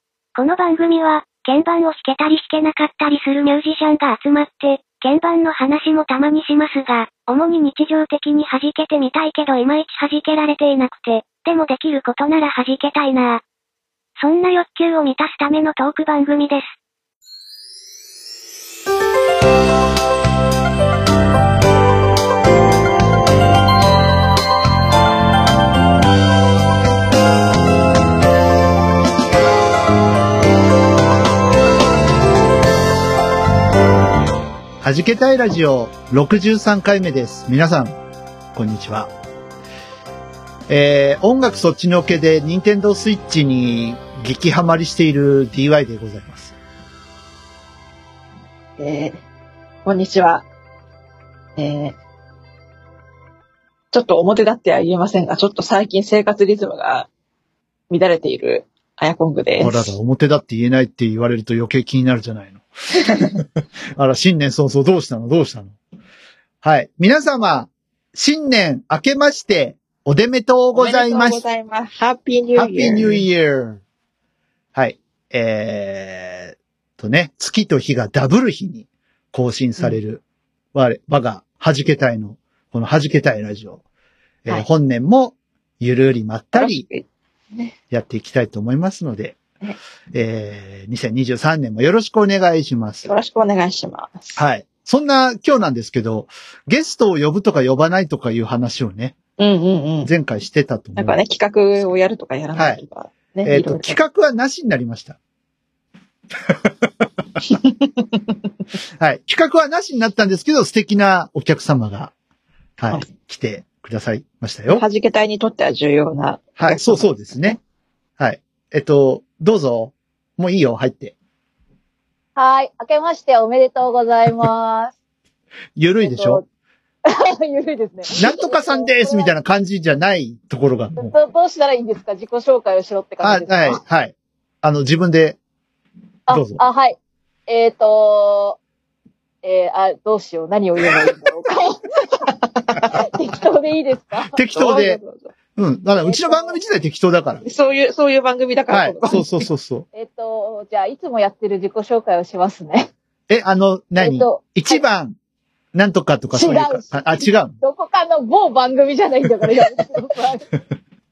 この番組は、鍵盤を弾けたり弾けなかったりするミュージシャンが集まって、鍵盤の話もたまにしますが、主に日常的に弾けてみたいけどいまいち弾けられていなくて、でもできることなら弾けたいなぁ。そんな欲求を満たすためのトーク番組です。はじけたいラジオ63回目です。皆さん、こんにちは。えー、音楽そっちのけで任天堂スイッチに激ハマりしている DY でございます。えーこんにちは。えーちょっと表立っては言えませんが、ちょっと最近生活リズムが乱れているアヤコングであらすら、。表だって言えないって言われると余計気になるじゃないの。 あら、新年早々どうしたのどうしたのはい。皆様、新年明けまして、お出めとうございまおめでとうすご。ざいます。ハッピーニュハーッイピヤーー。ニューイヤー。はい。えー、とね、月と日がダブル日に更新される、我、我が弾けたいの、この弾けたいラジオ。えーはい本年もゆるりまったりイやっていきたいと思いますのでね、えー、2023年もよろしくお願いしますよ。ろしくお願いします。はい。そんな今日なんですけど、ゲストを呼ぶとか呼ばないとかいう話をね、うんうんうん。前回してたと思なうんかね、企画をやるとかやらないとか、ね。えっ、いろいと、ろ企画はなしになりました。 はい。企画はなしになったんですけど、素敵なお客様が、ははいい、来てくださいましたよ。はじけ隊にとっては重要な。はい。そうそうですね。。はい。えっと、どうぞ。もういいよ、入って。はい。明けましておめでとうございます。 ゆるいでし ょ、ゆるいですね。なんとかさんですみたいな感じじゃないところがもう。どどうしたらいいんですか自己紹介をしろってあ感じですかはい、はい。あの、自分で、あどうぞあ、はい。えっ、ー、と、えー、あ、どうしよう。何を言えばいいんだろうか。 適当でいいですか適当で。どうぞどううん。だから、うちの番組自体適当だから。ぞ。そういう、そういう番組だから。はい。そうそうそうそう。えっ、と、じゃあ、いつもやってる自己紹介をしますね。え、あの、え何っと、一番、なんとかとかそういう違かうし、あ、違う。どこかの某番組じゃないんだ から、やめてください